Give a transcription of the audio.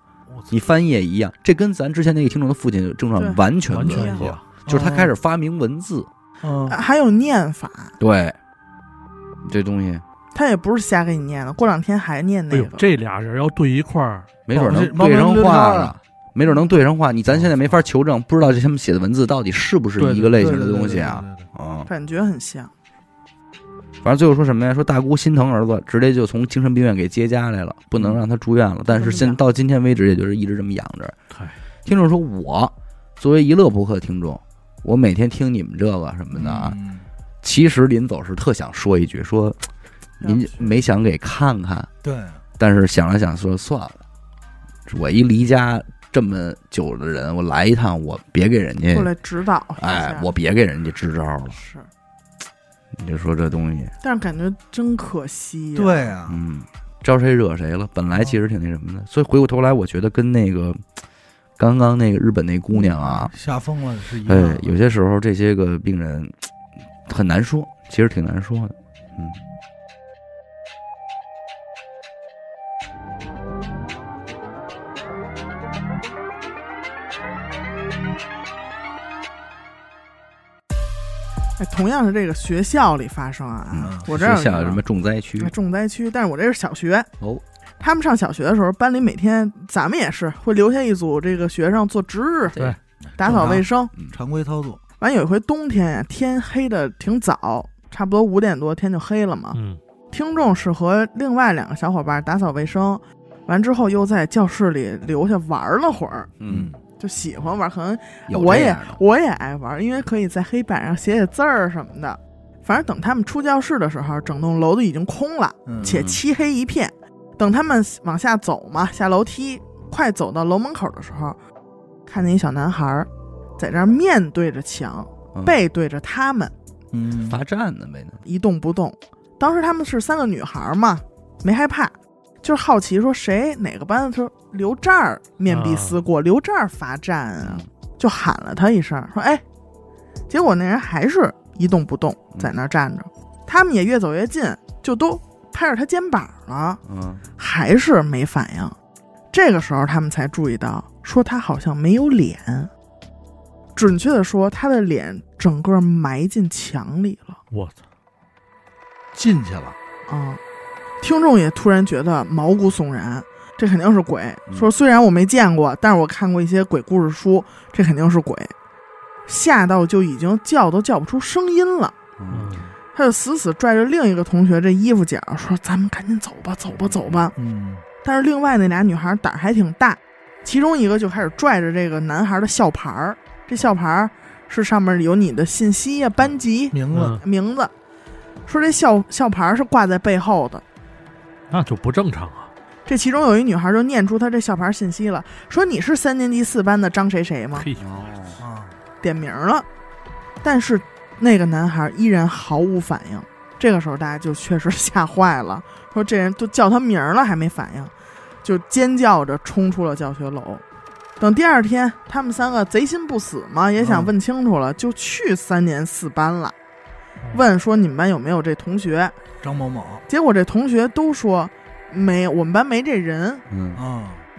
我操你翻译也一样，这跟咱之前那个听众的父亲的症状对完全完不一全样一样，啊就是他开始发明文字，嗯啊还有念法，对，这东西他也不是瞎给你念的，过两天还念哎那呦，个，这俩人要对一块儿，没准能猫对上猫猫话猫呢，没准能对上话。你咱现在没法求证，不知道这他们写的文字到底是不是一个类型的东西啊？，对对对对对对对嗯，感觉很像，反正最后说什么呀？说大姑心疼儿子，直接就从精神病院给接家来了，不能让他住院了。但是现到今天为止，也就是一直这么养着哎。听众说我，作为一乐播客听众，我每天听你们这个什么的啊，嗯其实临走时特想说一句，说您没想给看看，对，啊但是想了想说算了，我一离家这么久的人，我来一趟，我别给人过家，来指导一下。哎，我别给人家支招了。是，你就说这东西，但是感觉真可惜、，对啊，嗯，招谁惹谁了？本来其实挺那什么嗯的，所以回过头来，我觉得跟那个刚刚那个日本那姑娘啊，吓疯了是一样嗯哎的，，有些时候这些个病人很难说，其实挺难说的。嗯，哎，同样是这个学校里发生啊，嗯我这儿学有一个校有什么重灾区哎重灾区，但是我这是小学。哦，他们上小学的时候，班里每天咱们也是会留下一组这个学生做值日，对，打扫卫生。常规操作，完有一回冬天呀、天黑的挺早，差不多五点多天就黑了嘛。嗯，听众是和另外两个小伙伴打扫卫生，完之后又在教室里留下玩了会儿，嗯，就喜欢玩，可能有我这也样的我也爱玩，因为可以在黑板上写写字儿什么的。反正等他们出教室的时候，整栋楼都已经空了，嗯，且漆黑一片。等他们往下走嘛，下楼梯，快走到楼门口的时候，看见一小男孩儿在这儿面对着墙，嗯背对着他们嗯，罚站呢呗呢，一动不动。当时他们是三个女孩儿嘛，没害怕，就是好奇说谁哪个班的，说留这儿面壁思过，留这儿罚站啊。就喊了他一声，说：“哎！”结果那人还是一动不动，在那儿站着。他们也越走越近，就都拍着他肩膀了，嗯，还是没反应。这个时候他们才注意到，说他好像没有脸。准确的说，他的脸整个埋进墙里了我操，进去了，啊！听众也突然觉得毛骨悚然，这肯定是鬼。嗯说虽然我没见过，但是我看过一些鬼故事书，这肯定是鬼。吓到就已经叫都叫不出声音了，嗯嗯，他就死死拽着另一个同学这衣服角，说：“咱们赶紧走吧，走吧，走吧。”嗯，但是另外那俩女孩胆儿还挺大，其中一个就开始拽着这个男孩的校牌儿，这校牌儿是上面有你的信息呀、班级、明了，嗯名字，说这校校牌儿是挂在背后的。那就不正常啊，这其中有一女孩就念出她这校牌儿信息了，说你是三年级四班的张谁谁吗？嘿，哦，啊，点名儿了，但是那个男孩依然毫无反应。这个时候大家就确实吓坏了，说这人都叫他名儿了还没反应，就尖叫着冲出了教学楼。等第二天，他们三个贼心不死嘛，也想嗯问清楚了，就去三年四班了，问说你们班有没有这同学？张某某，结果这同学都说没，我们班没这人。嗯，啊，